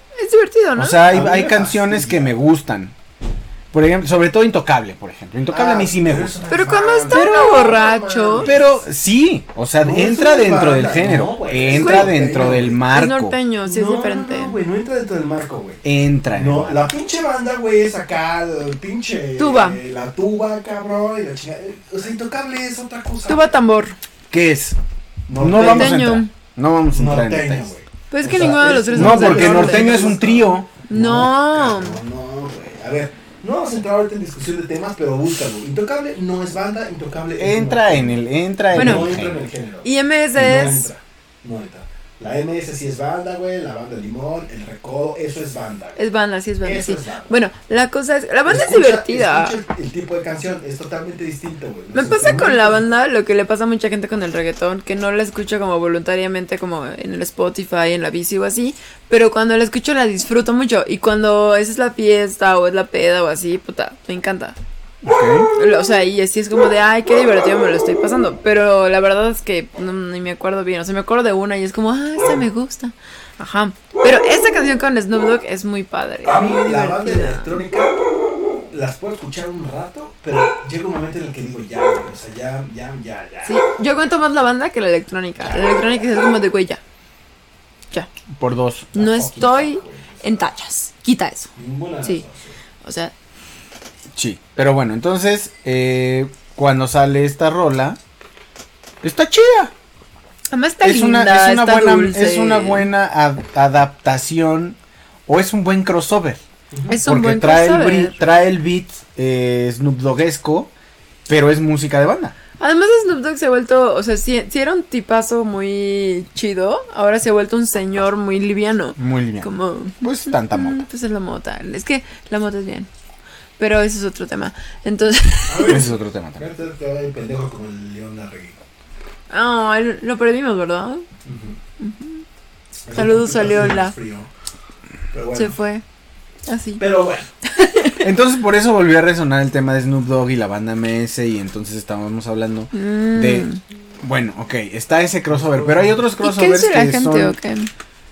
es divertido, ¿no? O sea, hay, A mí me hay canciones que fastidia. me gustan. Por ejemplo, sobre todo Intocable, por ejemplo. Intocable a mí sí me Ah, pero gusta. eso no pero es cuando banda, está no, uno no borracho. mames. Pero sí, o sea, No, entra eso no es dentro banda, del género, no, güey. entra Es norteño, dentro güey. del Es es marco, norteño, sí No, es no, diferente. No, güey, no entra dentro del marco, güey. entra. en el No, marco. la pinche banda, güey, es acá, el pinche. Tuba. eh, la tuba, cabrón, y la chingada. O sea, intocable es otra cosa. Tuba tambor. ¿Qué es? No, Norteño. vamos a Norteño. entrar. No vamos a entrar en Norteño, detalles. güey. Pues es O que sea, ninguno de es- los tres Pero No, son del porque norte. norteño es un trío. No. cabrón, No, güey. A ver, no vamos a entrar ahorita en discusión de temas, pero búscalo. Intocable no es banda, intocable es Entra norteño. en el, entra en Bueno. No el. entra en el género. género. Y MS No es. entra. No entra. La MS sí es banda, güey. La banda Limón, el Recodo, eso es banda. güey. Es banda, sí es banda, Eso sí. es banda. Bueno, la cosa es. La banda es Escucha- divertida. escucha el, el tipo de canción es totalmente distinto, güey. Me Los pasa con la instrumentos- banda lo que le pasa a mucha gente con el reggaetón, que no la escucho como voluntariamente, como en el Spotify, en la bici o así, pero cuando la escucho la disfruto mucho. Y cuando esa es la fiesta o es la peda o así, puta, me encanta. Ok. Lo- O sea, y así es como de, ay, qué divertido me lo estoy pasando. Pero la verdad es que no, ni me acuerdo bien. O sea, me acuerdo de una y es como, ah, esta me gusta. Ajá. Pero esta canción con Snoop Dogg es muy padre. A muy mí la banda divertida. electrónica las puedo escuchar un rato, pero llega un momento en el que digo ya, güey, o sea, ya, ya, ya, ya. Sí, yo cuento más la banda que la electrónica. La electrónica es como de güey, ya. Ya. Por dos. No estoy en tachas. Quita eso. Ninguna. de Sí. las dos, güey. O sea, Sí. Pero bueno, entonces, eh, cuando sale esta rola, está chida. además está es linda, una, es una está buena, dulce. es una buena ad- adaptación o es un buen crossover. Es un porque buen trae, crossover. El, bri- trae el beat eh, Snoop Doggesco, pero es música de banda. Además Snoop Dogg se ha vuelto, o sea, si, si era un tipazo muy chido, ahora se ha vuelto un señor muy liviano. Muy bien. Como, Pues tanta mm, mota. pues es la mota. Es que la mota es bien. Pero ese es otro tema. Entonces, Ese es otro tema también. Ahorita te va el pendejo con el león Larregui. ah, lo perdimos, ¿verdad? Ujú. Saludos a Leola. Frío. Pero bueno. Se fue. Así. Pero bueno, Entonces por eso volvió a resonar el tema de Snoop Dogg y la banda MS y entonces estábamos hablando Mm. de... Bueno, ok, está ese crossover, pero hay otros ¿Y qué crossovers dice la que gente son... o qué?